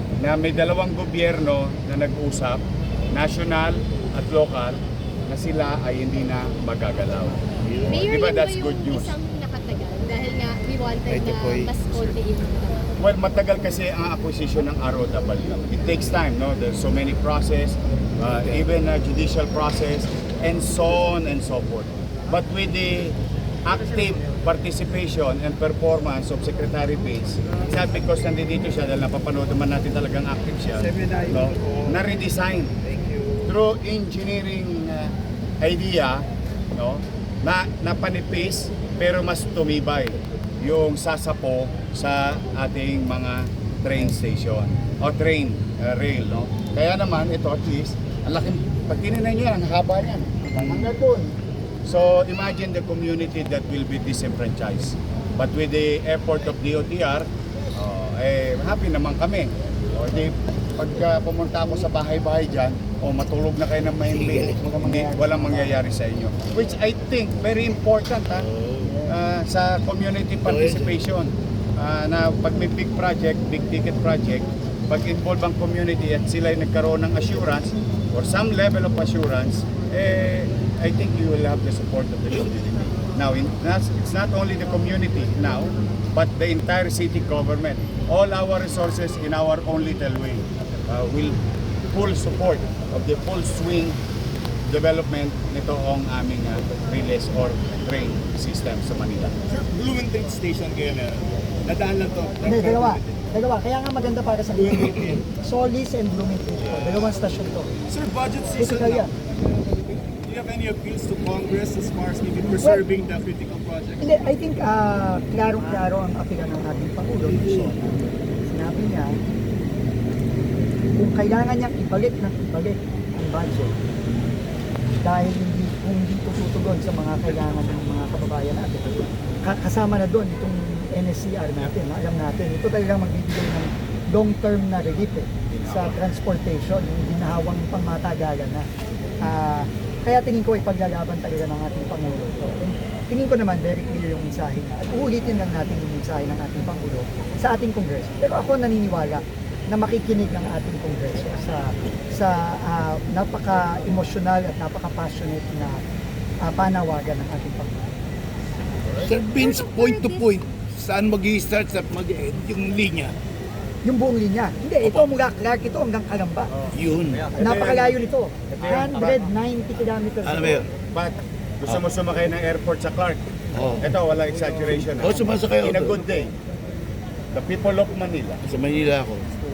Na may dalawang gobyerno na nag-usap, national at local, na sila ay hindi na magagalaw. Mayor, Di ba yun that's good news? isang nakatagal? Dahil nga, we wanted na mas konti yung Well, matagal kasi ang acquisition ng ROW. It takes time, no? There's so many process, uh, even uh, judicial process, and so on and so forth. But with the active participation and performance of Secretary Bates, it's not because nandito siya dahil napapanood naman natin talagang active siya, no? na-redesign through engineering uh, idea, no? na napanipis pero mas tumibay yung sasapo sa ating mga train station o train uh, rail no kaya naman ito at least ang laking pag tinignan niyo ang haba niyan. Hanggang doon. So imagine the community that will be disenfranchised. But with the effort of DOTR oh, eh happy naman kami. O di pagka pumunta ako sa bahay-bahay dyan o matulog na kayo ng mahimbing hindi walang mangyayari sa inyo. Which I think very important ha? Ah, sa community participation. Ah, na pag may big project, big ticket project, pag involve ang community at sila ay nagkaroon ng assurance or some level of assurance, eh, I think you will have the support of the community. Now, in, it's not only the community now, but the entire city government. All our resources in our own little way uh, will full support of the full swing development nitong aming uh, relays or train system sa Manila. Sir, Blumentritt Station kayo na. Nadaan lang to. Hindi, dalawa. Dalawa. Kaya nga maganda para sa Blumentritt. Solis and Bloomington. Dalawang stasyon to. Sir, budget season yan. Do you have any appeals to Congress as far as maybe preserving the critical project? Hindi, I think ah, klaro-klaro ang apilan ng ating Pangulo. So, sinabi niya, kung kailangan niyang ibalik ng ibalik ang budget dahil hindi, kung hindi tututugon sa mga kailangan ng mga kababayan natin. Ka- kasama na doon itong NSCR natin. na Alam natin, ito talagang magbibigay ng long-term na relief eh, sa transportation, yung ginahawang pangmatagalan na. Ah, kaya tingin ko ipaglalaban talaga ng ating Pangulo. ito. And tingin ko naman very clear yung mensahe niya. At uulitin lang natin yung mensahe ng ating Pangulo sa ating Kongreso. Pero ako naniniwala na makikinig ang ating kongreso sa sa ah, napaka-emosyonal at napaka-passionate na ah, panawagan ng ating Pangulo. Sir Vince, point to point, saan mag start sa mag-end yung linya? Yung buong linya. Hindi, ito mula Clark, ito hanggang Calamba. Yun. Napakalayo nito. yan. 190 kilometers. Ano ba yun? But gusto mo sumakay ng airport sa Clark? Oo. Ito, wala exaggeration. Oh, sumasakay ako In a good day, the people of Manila, Sa Manila ako.